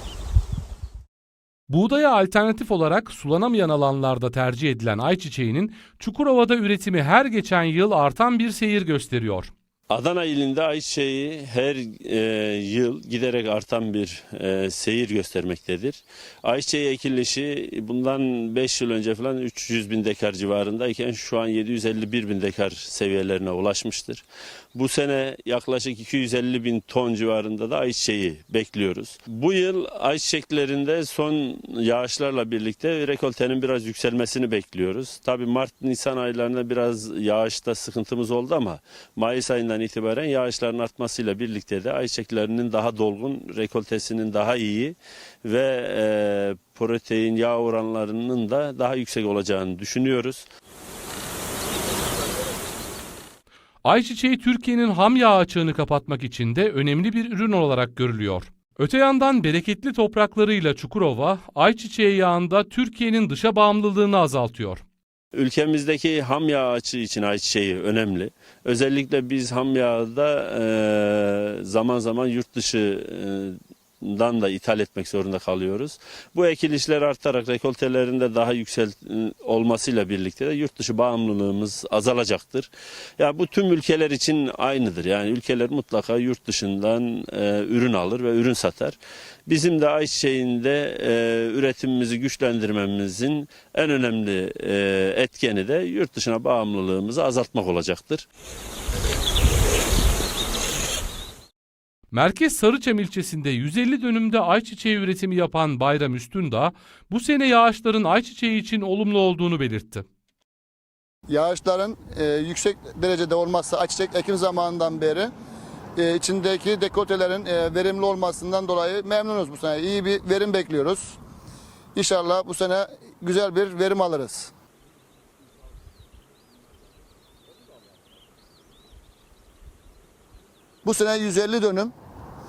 Buğdaya alternatif olarak sulanamayan alanlarda tercih edilen ayçiçeğinin Çukurova'da üretimi her geçen yıl artan bir seyir gösteriyor. Adana ilinde ayçiçeği her e, yıl giderek artan bir e, seyir göstermektedir. Ayçiçeği ekilişi bundan 5 yıl önce falan 300 bin dekar civarındayken şu an 751 bin dekar seviyelerine ulaşmıştır. Bu sene yaklaşık 250 bin ton civarında da ayçiçeği bekliyoruz. Bu yıl ayçiçeklerinde son yağışlarla birlikte rekoltenin biraz yükselmesini bekliyoruz. Tabii Mart-Nisan aylarında biraz yağışta sıkıntımız oldu ama Mayıs ayından itibaren yağışların artmasıyla birlikte de ayçiçeklerinin daha dolgun, rekoltesinin daha iyi ve e, protein yağ oranlarının da daha yüksek olacağını düşünüyoruz. Ayçiçeği Türkiye'nin ham yağ açığını kapatmak için de önemli bir ürün olarak görülüyor. Öte yandan bereketli topraklarıyla Çukurova, ayçiçeği yağında Türkiye'nin dışa bağımlılığını azaltıyor. Ülkemizdeki ham yağ açığı için ayçiçeği önemli. Özellikle biz ham yağı da e, zaman zaman yurt dışı dan da ithal etmek zorunda kalıyoruz. Bu ekilişler artarak rekoltelerinde daha yüksel e, olmasıyla birlikte de yurt dışı bağımlılığımız azalacaktır. Ya bu tüm ülkeler için aynıdır. Yani ülkeler mutlaka yurt dışından e, ürün alır ve ürün satar. Bizim de ayçiçeğinde e, üretimimizi güçlendirmemizin en önemli e, etkeni de yurt dışına bağımlılığımızı azaltmak olacaktır. Merkez Sarıçam ilçesinde 150 dönümde ayçiçeği üretimi yapan Bayram Üstündağ, bu sene yağışların ayçiçeği için olumlu olduğunu belirtti. Yağışların e, yüksek derecede olması ayçiçek ekim zamanından beri e, içindeki dekoltelerin e, verimli olmasından dolayı memnunuz bu sene. İyi bir verim bekliyoruz. İnşallah bu sene güzel bir verim alırız. Bu sene 150 dönüm